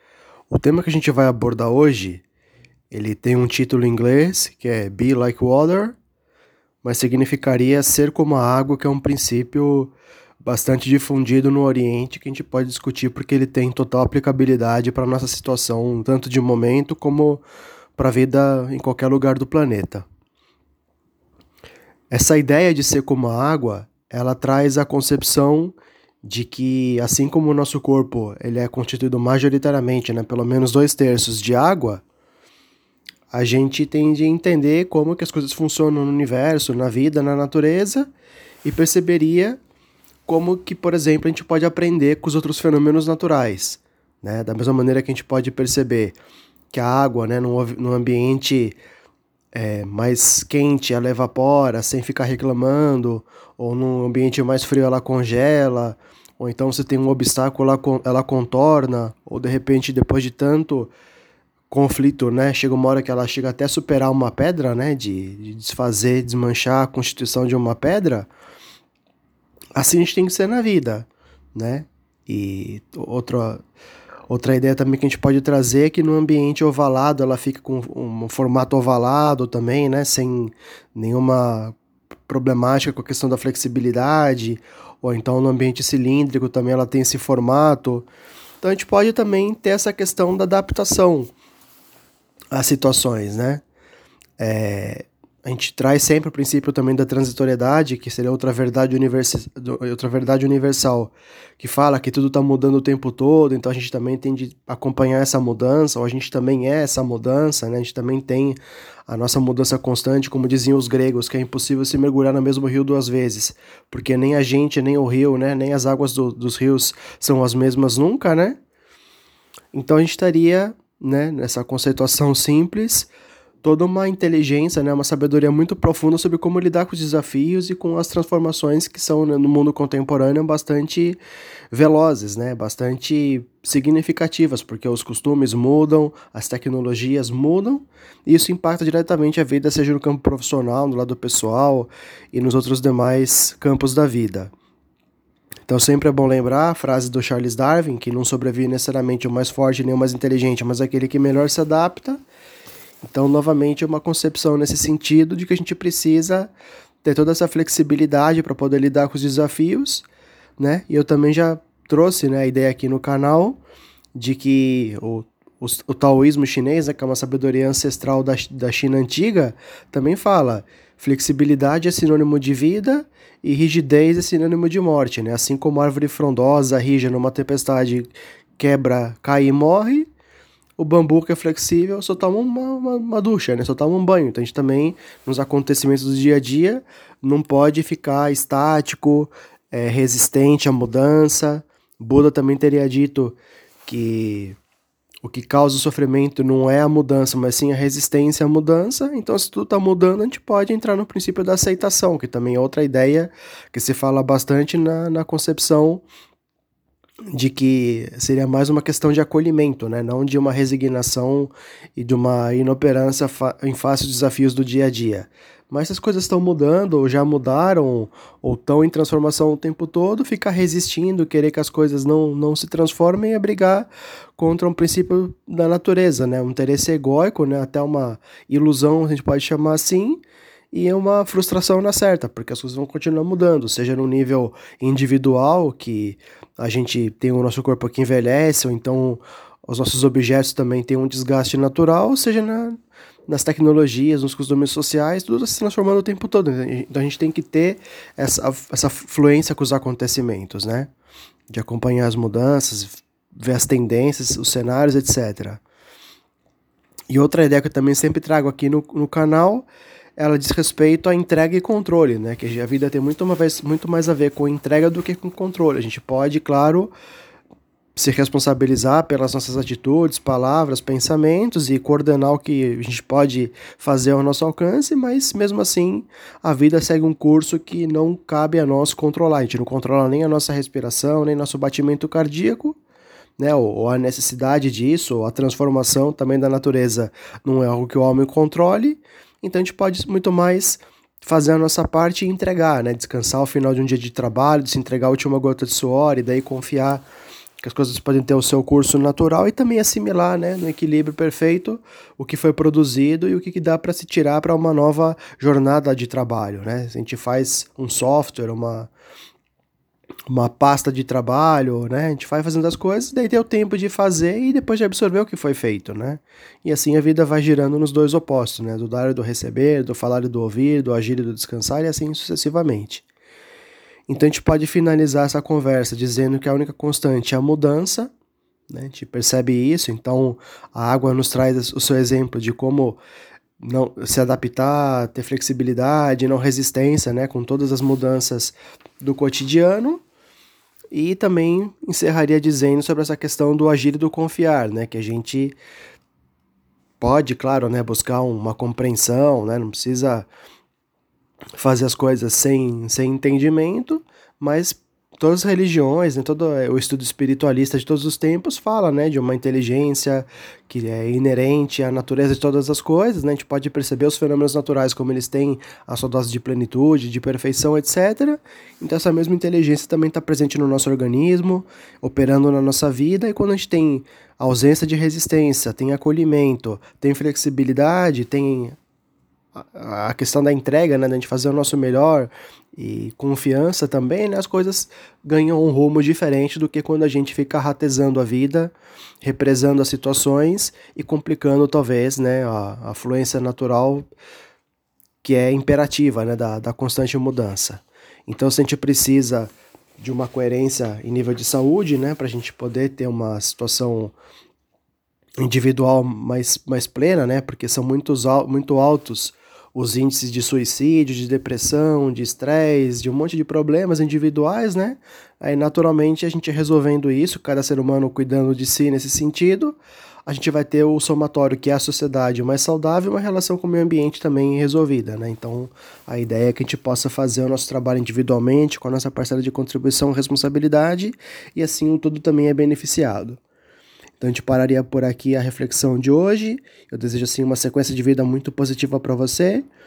O tema que a gente vai abordar hoje, ele tem um título em inglês que é Be Like Water, mas significaria ser como a água, que é um princípio bastante difundido no Oriente que a gente pode discutir porque ele tem total aplicabilidade para nossa situação, tanto de momento como para a vida em qualquer lugar do planeta. Essa ideia de ser como a água, ela traz a concepção de que, assim como o nosso corpo ele é constituído majoritariamente, né, pelo menos dois terços de água, a gente tende a entender como que as coisas funcionam no universo, na vida, na natureza, e perceberia como que, por exemplo, a gente pode aprender com os outros fenômenos naturais. Né? Da mesma maneira que a gente pode perceber que a água, né, num, num ambiente é, mais quente, ela evapora sem ficar reclamando, ou num ambiente mais frio ela congela, ou então você tem um obstáculo, ela, ela contorna, ou de repente depois de tanto conflito, né, chega uma hora que ela chega até a superar uma pedra, né, de, de desfazer, desmanchar a constituição de uma pedra, assim a gente tem que ser na vida, né, e outra Outra ideia também que a gente pode trazer é que no ambiente ovalado ela fica com um formato ovalado também, né? Sem nenhuma problemática com a questão da flexibilidade, ou então no ambiente cilíndrico também ela tem esse formato. Então a gente pode também ter essa questão da adaptação às situações, né? É, a gente traz sempre o princípio também da transitoriedade, que seria outra verdade, outra verdade universal, que fala que tudo está mudando o tempo todo, então a gente também tem de acompanhar essa mudança, ou a gente também é essa mudança, né? a gente também tem a nossa mudança constante, como diziam os gregos, que é impossível se mergulhar no mesmo rio duas vezes, porque nem a gente, nem o rio, né? nem as águas do, dos rios são as mesmas nunca, né? Então a gente estaria né, nessa conceituação simples toda uma inteligência, né, uma sabedoria muito profunda sobre como lidar com os desafios e com as transformações que são né, no mundo contemporâneo bastante velozes, né, bastante significativas, porque os costumes mudam, as tecnologias mudam, e isso impacta diretamente a vida, seja no campo profissional, no lado pessoal e nos outros demais campos da vida. Então sempre é bom lembrar a frase do Charles Darwin, que não sobrevive necessariamente o mais forte nem o mais inteligente, mas aquele que melhor se adapta. Então, novamente, é uma concepção nesse sentido de que a gente precisa ter toda essa flexibilidade para poder lidar com os desafios, né? E eu também já trouxe né, a ideia aqui no canal de que o, o, o taoísmo chinês, né, que é uma sabedoria ancestral da, da China antiga, também fala flexibilidade é sinônimo de vida e rigidez é sinônimo de morte, né? Assim como a árvore frondosa, rija numa tempestade, quebra, cai e morre, o bambu que é flexível só toma uma, uma, uma, ducha, né? Só toma um banho. Então a gente também, nos acontecimentos do dia a dia, não pode ficar estático, é, resistente à mudança. Buda também teria dito que o que causa o sofrimento não é a mudança, mas sim a resistência à mudança. Então, se tudo está mudando, a gente pode entrar no princípio da aceitação, que também é outra ideia que se fala bastante na, na concepção de que seria mais uma questão de acolhimento, né? não de uma resignação e de uma inoperância em face dos desafios do dia a dia. Mas se as coisas estão mudando, ou já mudaram, ou estão em transformação o tempo todo, ficar resistindo, querer que as coisas não, não se transformem é brigar contra um princípio da natureza, né? um interesse egóico, né? até uma ilusão, a gente pode chamar assim, e uma frustração na certa, porque as coisas vão continuar mudando, seja no nível individual, que a gente tem o nosso corpo que envelhece, ou então os nossos objetos também têm um desgaste natural, seja na, nas tecnologias, nos costumes sociais, tudo se transformando o tempo todo. Então a gente tem que ter essa, essa fluência com os acontecimentos, né? De acompanhar as mudanças, ver as tendências, os cenários, etc. E outra ideia que eu também sempre trago aqui no, no canal ela diz respeito à entrega e controle, né? Que a vida tem muito, vez, muito mais a ver com entrega do que com controle. A gente pode, claro, se responsabilizar pelas nossas atitudes, palavras, pensamentos e coordenar o que a gente pode fazer ao nosso alcance, mas mesmo assim a vida segue um curso que não cabe a nós controlar. A gente não controla nem a nossa respiração, nem nosso batimento cardíaco, né? Ou, ou a necessidade disso, ou a transformação também da natureza não é algo que o homem controle. Então a gente pode muito mais fazer a nossa parte e entregar, né? Descansar ao final de um dia de trabalho, se entregar a última gota de suor e daí confiar que as coisas podem ter o seu curso natural e também assimilar, né, no equilíbrio perfeito, o que foi produzido e o que dá para se tirar para uma nova jornada de trabalho, né? A gente faz um software, uma uma pasta de trabalho, né? A gente vai fazendo as coisas, daí tem o tempo de fazer e depois de absorver o que foi feito, né? E assim a vida vai girando nos dois opostos, né? Do dar e do receber, do falar e do ouvir, do agir e do descansar e assim sucessivamente. Então a gente pode finalizar essa conversa dizendo que a única constante é a mudança, né? A gente percebe isso, então a água nos traz o seu exemplo de como não se adaptar, ter flexibilidade, não resistência, né, com todas as mudanças do cotidiano e também encerraria dizendo sobre essa questão do agir e do confiar, né? Que a gente pode, claro, né, buscar uma compreensão, né? Não precisa fazer as coisas sem, sem entendimento, mas todas as religiões, né, todo o estudo espiritualista de todos os tempos fala, né, de uma inteligência que é inerente à natureza de todas as coisas, né, a gente pode perceber os fenômenos naturais como eles têm a sua dose de plenitude, de perfeição, etc. Então essa mesma inteligência também está presente no nosso organismo, operando na nossa vida, e quando a gente tem ausência de resistência, tem acolhimento, tem flexibilidade, tem a questão da entrega, né, da gente fazer o nosso melhor e confiança também, né, as coisas ganham um rumo diferente do que quando a gente fica ratezando a vida, represando as situações e complicando talvez, né, a, a fluência natural que é imperativa, né, da, da constante mudança. Então, se a gente precisa de uma coerência em nível de saúde, né, para a gente poder ter uma situação individual mais, mais plena, né, porque são muitos, muito altos os índices de suicídio, de depressão, de estresse, de um monte de problemas individuais, né? Aí, naturalmente, a gente resolvendo isso, cada ser humano cuidando de si nesse sentido, a gente vai ter o somatório, que é a sociedade mais saudável, uma relação com o meio ambiente também resolvida, né? Então, a ideia é que a gente possa fazer o nosso trabalho individualmente, com a nossa parcela de contribuição responsabilidade, e assim tudo também é beneficiado. Então a gente pararia por aqui a reflexão de hoje. Eu desejo assim uma sequência de vida muito positiva para você.